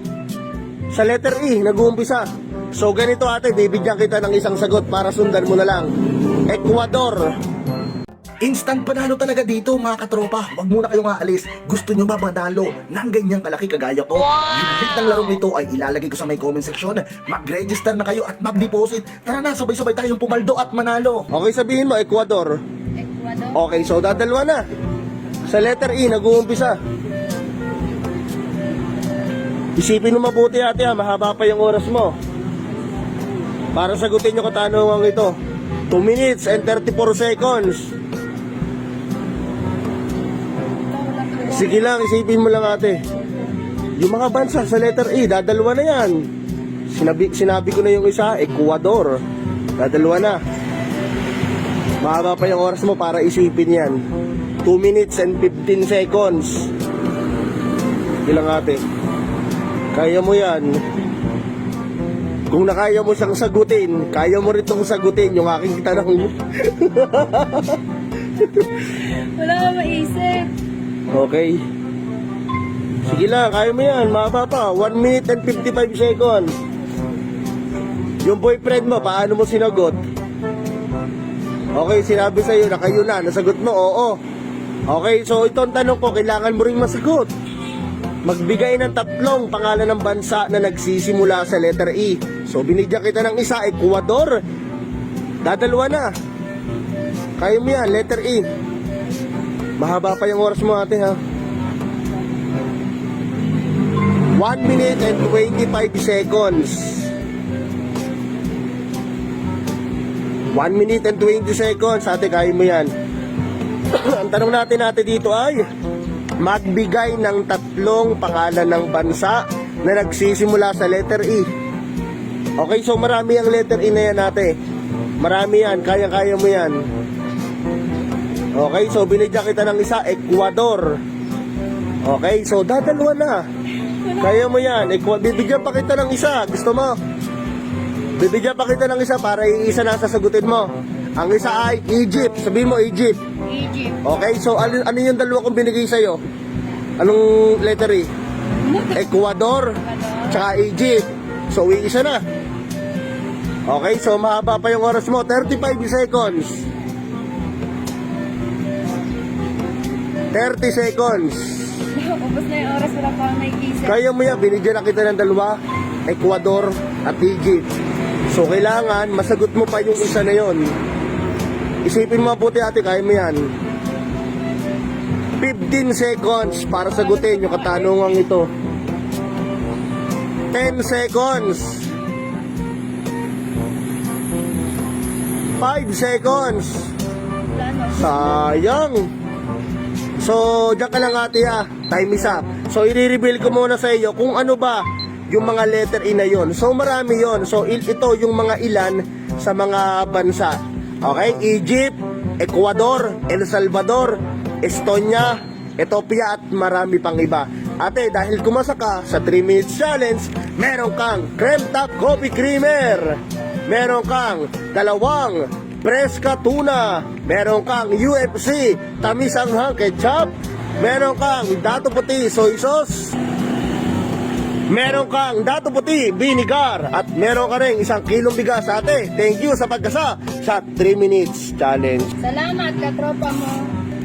Sa letter E, nag-uumpisa. So ganito ate, bibigyan kita ng isang sagot para sundan mo na lang. Ecuador. Instant panalo talaga dito mga katropa. Huwag muna kayong aalis. Gusto nyo ba manalo ng ganyang kalaki kagaya ko? Yung link ng larong ito ay ilalagay ko sa may comment section. Mag-register na kayo at mag-deposit. Tara na, sabay-sabay tayong pumaldo at manalo. Okay, sabihin mo, Ecuador. Ecuador. Okay, so dadalwa na. Sa letter E, nag-uumpisa. Isipin mo mabuti ate ha, mahaba pa yung oras mo. Para sagutin yung katanungan ito. 2 minutes and 34 seconds. Sige lang, isipin mo lang ate. Yung mga bansa sa letter E, dadalwa na yan. Sinabi, sinabi ko na yung isa, Ecuador. Dadalwa na. Mahaba pa yung oras mo para isipin yan. 2 minutes and 15 seconds. Ilang ate? Kaya mo yan. Kung nakaya mo siyang sagutin, kaya mo rin itong sagutin yung aking tanong. Wala ka maisip. Okay. Sige lang, kaya mo yan. Mahaba pa. 1 minute and 55 seconds. Yung boyfriend mo, paano mo sinagot? Okay, sinabi sa'yo na kayo na. Nasagot mo, oo. Okay, so itong tanong ko, kailangan mo ring masagot. Magbigay ng tatlong pangalan ng bansa na nagsisimula sa letter E. So binigyan kita ng isa, Ecuador. Dadalwa na. Kaya mo yan, letter E. Mahaba pa yung oras mo ate ha. 1 minute and 25 seconds. 1 minute and 20 seconds. Ate, kaya mo yan. Ang tanong natin natin dito ay magbigay ng tatlong pangalan ng bansa na nagsisimula sa letter E. Okay, so marami ang letter E na yan ate. Marami yan, kaya-kaya mo yan. Okay, so binigyan kita ng isa, Ecuador. Okay, so dadalwa na. Kaya mo yan. Equa- bibigyan pa kita ng isa. Gusto mo? Bibigyan pa kita ng isa para iisa na sasagutin mo. Ang isa ay Egypt. Sabihin mo Egypt. Egypt. Okay, so ano, ano yung dalawa kong binigay sa'yo? Anong letter E? Ecuador, tsaka Egypt. So, iisa na. Okay, so mahaba pa yung oras mo. 35 seconds. 30 seconds. Ubus na yung oras, wala pa akong naisip. Kaya mo yan, binigyan na kita ng dalawa, Ecuador at Egypt. So, kailangan masagot mo pa yung isa na yon. Isipin mo mabuti ate, kaya mo yan. 15 seconds para sagutin yung katanungan ito. 10 seconds. 5 seconds. Sayang. So, diyan ka lang ate ha. Time is up. So, i-reveal ko muna sa iyo kung ano ba yung mga letter E na yon. So, marami yon. So, ito yung mga ilan sa mga bansa. Okay? Egypt, Ecuador, El Salvador, Estonia, Ethiopia at marami pang iba. Ate, dahil kumasa ka sa 3 minutes challenge, meron kang Creme Coffee Creamer. Meron kang dalawang Preska Tuna. Meron kang UFC Tamis Anghang Ketchup. Meron kang Dato Puti Soy Sauce. Meron kang Dato Puti Vinegar. At meron ka rin isang kilong bigas ate. Thank you sa pagkasa sa 3 minutes challenge. Salamat, katropa mo.